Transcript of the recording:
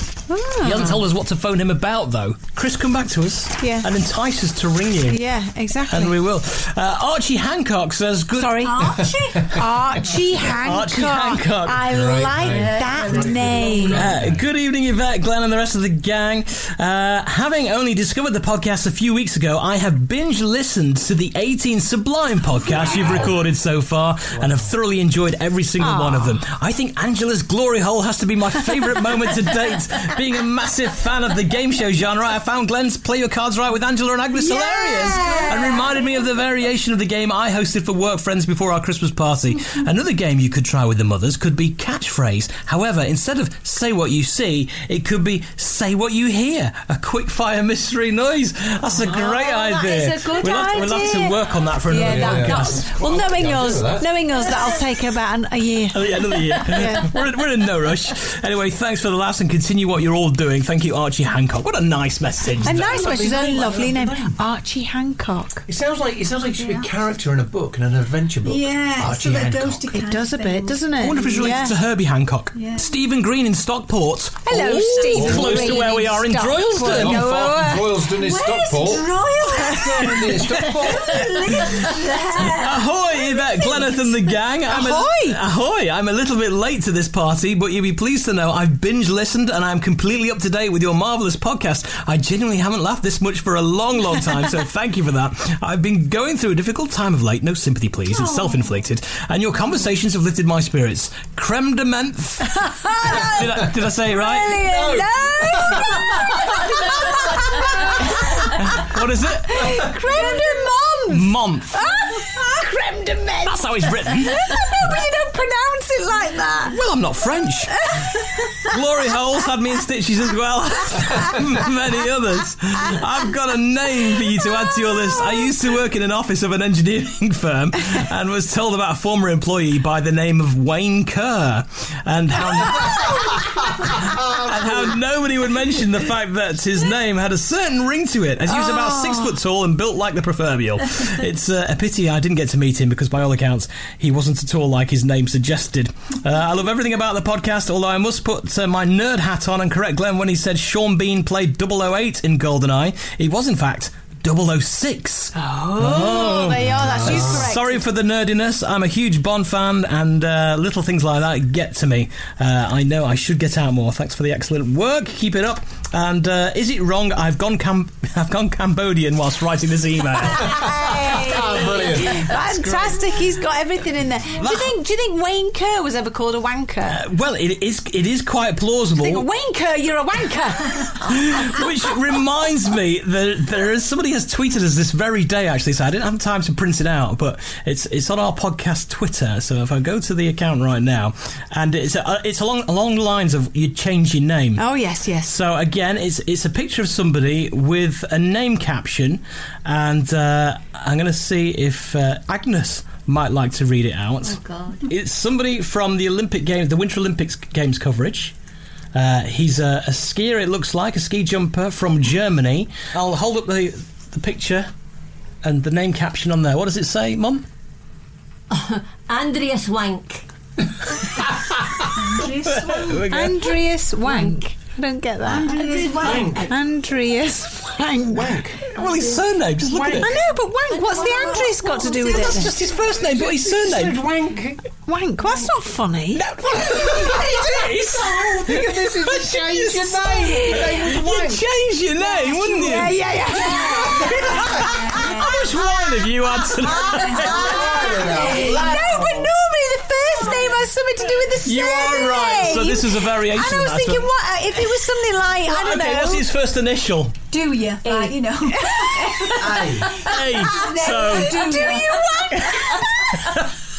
Ah. He hasn't told us what to phone him about, though. Chris, come back to us Yeah. and entice us to ring you. Yeah, exactly. And we will. Uh, Archie Hancock says, "Good." Sorry. Archie? Archie Hancock. Hancock. I Right like name. that Right name. Uh, good evening, Yvette, Glenn, and the rest of the gang. Uh, having only discovered the podcast a few weeks ago, I have binge listened to the 18 Sublime podcasts you've recorded so far and have thoroughly enjoyed every single one of them. I think Angela's glory hole has to be my favourite moment to date. Being a massive fan of the game show genre, I found Glenn's Play Your Cards Right with Angela and Agnes hilarious and reminded me of the variation of the game I hosted for work friends before our Christmas party. Mm-hmm. Another game you could try with the mothers could be catchphrase. However, instead of say what you see, it could be say what you hear. A quick fire mystery noise. That's a great Ah, that idea. is a good we'll, Have, we'll have to idea. work on that for another Yeah, that, podcast. that's well, knowing I'll do us, that. knowing us, that'll take about an, a year. Oh, yeah, another year. we're, in, we're in no rush. Anyway, thanks for the laughs and continue what you're all doing. Thank you, Archie Hancock. What a nice message. A that. nice one. She's a name, lovely name, lovely Archie Hancock. It sounds like it sounds like it should be a character in a book and an adventure book. Yeah, Archie so that Hancock. goes to It does a bit, doesn't it? I wonder if it's related Yeah. to Herbie Hancock. Yeah. Stephen Green in Stockport. Hello, Ooh, Stephen Close to Green where we in are in Oh, Stockport. Droylsden. No. Far from Droylsden Oh, is Stockport. Droylsden is Stockport. Ahoy, Yvette Glenneth and the gang. I'm Ahoy. A, ahoy. I'm a little bit late to this party, but you'll be pleased to know I've binge listened and I'm completely up to date with your marvellous podcast. I genuinely haven't laughed this much for a long, long time, so thank you for that. I've been going through a difficult time of late. No sympathy, please. It's self inflicted. And your conversations have lifted my spirits. Creme de menthe. did, I, did I say it right? Brilliant. What is it? No. Creme de menthe. Ah, month. Creme de menthe. That's how it's written. No, but you don't pronounce it like that. Well, I'm not French. Glory Holes had me in stitches as well. Many others. I've got a name for you to add to your list. I used to work in an office of an engineering firm and was told about a former employee by the name of Wayne Kerr and how, and how nobody would mention the fact that his name had a certain ring to it as he was about six foot tall and built like the proverbial. It's uh, a pity I didn't get to meet him because, by all accounts, he wasn't at all like his name suggested. Uh, I love everything about the podcast, although I must put uh, my nerd hat on and correct Glenn when he said Sean Bean played 008 in GoldenEye. He was, in fact, 006. Oh, they are. That's you correct. Uh, Sorry for the nerdiness. I'm a huge Bond fan, and uh, little things like that get to me. Uh, I know I should get out more. Thanks for the excellent work. Keep it up. And uh, is it wrong? I've gone Cam- I've gone Cambodian whilst writing this email. Ah, brilliant. Fantastic! He's got everything in there. Do you think? Do you think Wayne Kerr was ever called a wanker? well, it is it is quite Think, plausible, Wayne Kerr, you're a wanker. which reminds me that there is somebody has tweeted us this very day. Actually, so I didn't have time to print it out, but it's it's on our podcast Twitter. So if I go to the account right now, and it's uh, it's along along the lines of you change your name. oh yes, yes. So again, it's it's a picture of somebody with a name caption, and uh, I'm going to see if uh, Agnes might like to read it out. Oh, God. It's somebody from the Olympic Games, the Winter Olympics Games coverage. Uh, he's a, a skier, it looks like, a ski jumper from Germany. I'll hold up the, the picture and the name caption on there. What does it say, Mum? Andreas Wank. Andreas Andreas Wank. Wank. I don't get that. Andreas Wank. Andreas Wank. Wank. Well, his surname, just look at I it. know, but Wank, what's the Andreas got to do with That's it? just his first name, but his surname. Wank. Wank, well, that's not funny. it is. This is a change your name. Your name was You'd Wank. change your name, wouldn't you? Yeah, yeah, yeah. How much wine have you had tonight? No, but normally the first name has something to do with the Oh. You are right. So surname. this is a variation. And I was that's thinking, what- what uh, if it was something like I don't okay, know? what's his first initial? Do you? Like, you know. A. So Do you want?